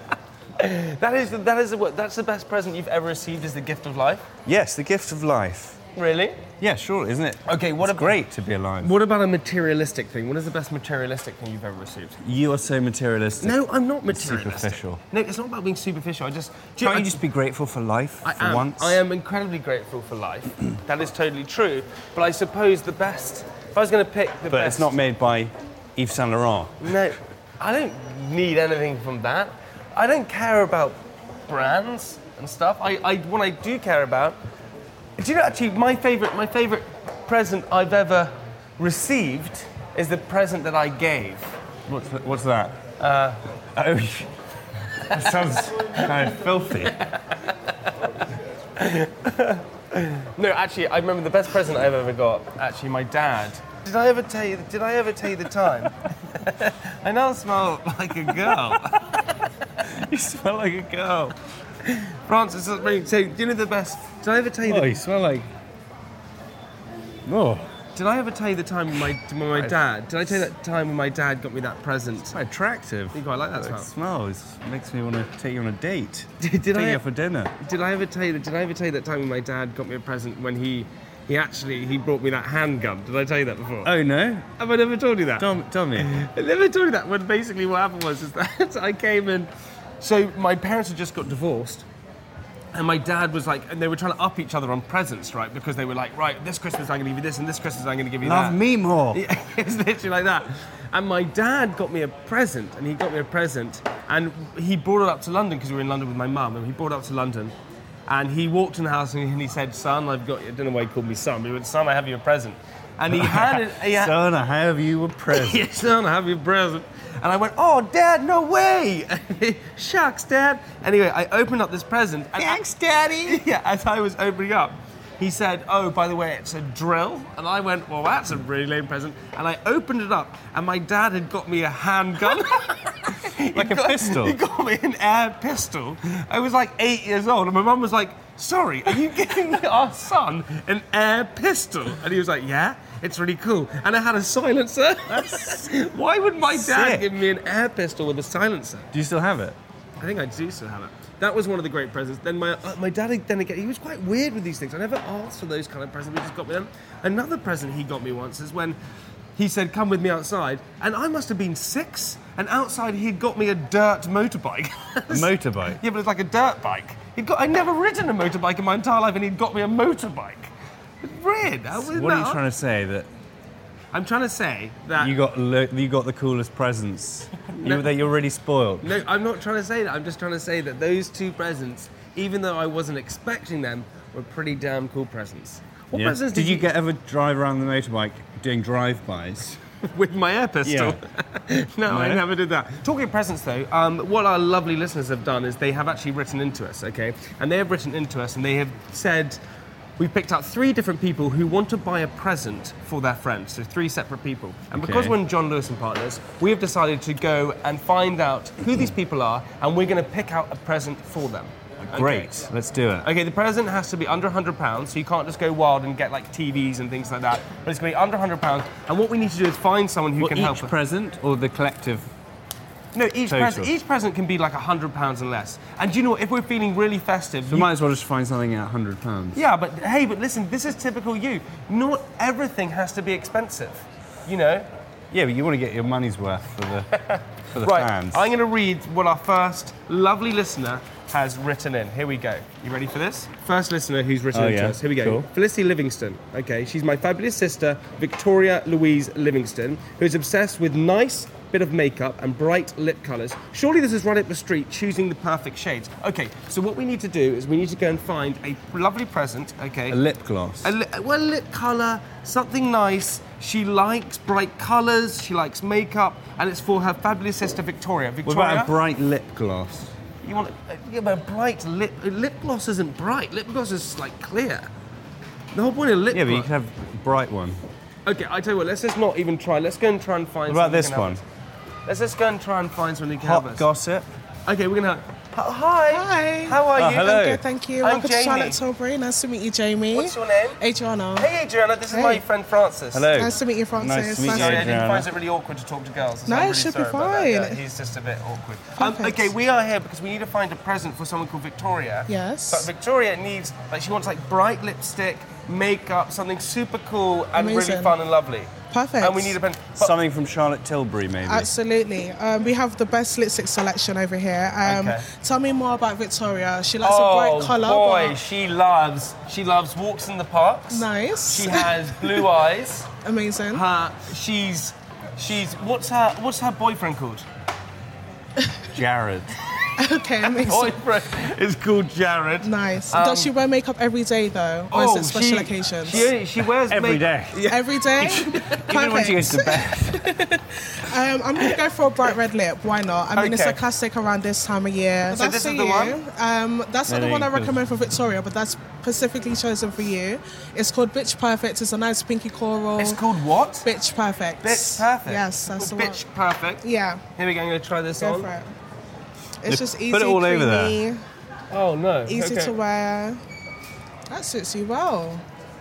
that is that is the, that's the best present you've ever received is the gift of life. Yes, the gift of life. Really? Yeah, sure, isn't it? Okay, what it's ab- great to be alive. What about a materialistic thing? What is the best materialistic thing you've ever received? You are so materialistic. No, I'm not It's materialistic. Superficial. No, it's not about being superficial. I just do Can't I- you just be grateful for life I for am, once? I am incredibly grateful for life. that is totally true. But I suppose the best. If I was going to pick the best. But it's not made by Yves Saint Laurent. No, I don't need anything from that. I don't care about brands and stuff. I, I what I do care about. Do you know actually my favorite my favorite present I've ever received is the present that I gave. What's, th- what's that? Uh, oh, that sounds kind of filthy. No, actually, I remember the best present I've ever got. Actually, my dad. Did I ever tell you? Did I ever tell you the time? I now smell like a girl. you smell like a girl. Francis, that's really- so do you know the best? Did I ever tell you? the, you smell like. Oh, Did I ever tell you the time when my, when my dad? Did I tell you that time when my dad got me that present? quite attractive. You quite like that It smell. smells. Makes me want to take you on a date. Did- did take I- you out for dinner. Did I ever tell you that? Did I ever tell you that time when my dad got me a present when he, he actually he brought me that handgun? Did I tell you that before? Oh no! Uh, Have I never told you that? Tell, tell me. I never told you that. When basically what happened was is that I came in. So my parents had just got divorced, And my dad was like, and they were trying to up each other on presents, right? Because they were like, right, this Christmas I'm going to give you this, and this Christmas I'm going to give you that. Love me more. Yeah, it's literally like that. And my dad got me a present, and he got me a present, and he brought it up to London because we were in London with my mum, and he brought it up to London. And he walked in the house and he said, "Son, I've got." You. I don't know why he called me son. But he went, "Son, I have you a present." And he handed. He ha- Son, I have you a present. yes, son, I have you a present. And I went, "Oh, Dad, no way!" Shucks, Dad. Anyway, I opened up this present. and I- Daddy. yeah, as I was opening up, he said, Oh, by the way, it's a drill. And I went, Well, that's a really lame present. And I opened it up, and my dad had got me a handgun. Like a pistol. He got me an air pistol. I was like eight years old, and my mum was like, Sorry, are you giving our son an air pistol? And he was like, Yeah, it's really cool. And I had a silencer. Why would my dad sick. give me an air pistol with a silencer? Do you still have it? I think I do still have it. That was one of the great presents. Then my uh, my dad then again he was quite weird with these things. I never asked for those kind of presents. He just got me them. Another present he got me once is when he said, "Come with me outside," and I must have been six. And outside he'd got me a dirt motorbike. motorbike? yeah, but it's like a dirt bike. He'd got I'd never ridden a motorbike in my entire life, and he'd got me a motorbike. Weird. What are you trying to say? That I'm trying to say that you got lo- you got the coolest presents. you, that you're really spoiled. No, I'm not trying to say that. I'm just trying to say that those two presents, even though I wasn't expecting them, were pretty damn cool presents. What Yeah. presents Did, you, get ever drive around the motorbike doing drive-bys? with my air pistol? no, I No. never did that. Talking of presents, though, um, what our lovely listeners have done is they have actually written into us, okay? And they have written into us, and they have said. We picked out three different people who want to buy a present for their friends, so three separate people. And because Okay. we're in John Lewis and Partners, we have decided to go and find out who these people are, and we're going to pick out a present for them. Okay? Great. Let's do it. Okay, the present has to be under 100 pounds, so you can't just go wild and get like TVs and things like that. But it's going to be under 100 pounds, and what we need to do is find someone who Well, can each help. us. present or the collective? no, each total. present, each present can be like 100 pounds and less. And do you know what? If we're feeling really festive, We you- might as well just find something at hundred pounds. yeah, but hey, but listen, this is typical you. Not everything has to be expensive, you know. Yeah, but you want to get your money's worth for the for the Right, fans. I'm going to read what our first lovely listener has written in. Here we go. You ready for this? First listener who's written Oh, in to yeah. us. Here we go. Cool. Felicity Livingston. Okay, she's my fabulous sister, Victoria Louise Livingston, who is obsessed with nice bit of makeup and bright lip colours. Surely this is right up the street, choosing the perfect shades. Okay, so what we need to do is we need to go and find a lovely present. Okay. a lip gloss. A li- well, lip colour, something nice. She likes bright colours. She likes makeup, and it's for her fabulous sister Victoria. what Victoria, about a bright lip gloss? you want a, yeah, but a bright lip? Lip gloss isn't bright. Lip gloss is like clear. The whole point of lip Yeah, but you gloss. could have a bright one. Okay, I tell you what. Let's just not even try. Let's go and try and find. What something about this that can one? help us. Let's just go and try and find something that can help Hot us. gossip. Okay, we're gonna. Oh, hi. Hi. How are Oh, you? hello. I'm good, thank you. I'm Welcome Jamie. to Charlotte Tilbury. Nice to meet you, Jamie. What's your name? Adriana. Hey, Adriana. This is my Hey. friend Francis. Hello. Nice to meet you, Francis. Nice to meet Nice Sorry, you, to- Eddie Adriana. finds it really awkward to talk to girls. so No, I'm it really should be sorry about that. Yeah, fine. he's just a bit awkward. Um, Perfect. okay, we are here because we need to find a present for someone called Victoria. Yes. But Victoria needs, like, she wants like bright lipstick, makeup, something super cool and really Amazing. fun and lovely. Perfect. And we need a pen. but- Something from Charlotte Tilbury, maybe. Absolutely. Um, we have the best lipstick selection over here. Um, Okay. Tell me more about Victoria. She likes a oh bright colour. boy, but- she loves. She loves walks in the parks. Nice. She has blue eyes. Amazing. Uh, she's, she's. What's her? What's her boyfriend called? Jared. okay, amazing. Boyfriend is called Jared. Nice. Um, Does she wear makeup every day though, or Oh, is it special Oh, she, occasions? She, she wears Every make- day. Every day. Even when she goes Perfect. to bed. Um, I'm gonna go for a bright red lip. Why not? I mean, it's Okay. a classic around this time of year. So that's this for is you. the one? Um, that's No, not no, the one you I could- recommend for Victoria, but that's specifically chosen for you. It's called Bitch Perfect. It's a nice pinky coral. It's called what? Bitch Perfect. Bitch perfect. Yes, that's the Bitch one. perfect. Yeah, Here we go. I'm gonna try this go on. for it. It's just put easy, it all over there. creamy, Oh no. easy Okay. to wear. That suits you well.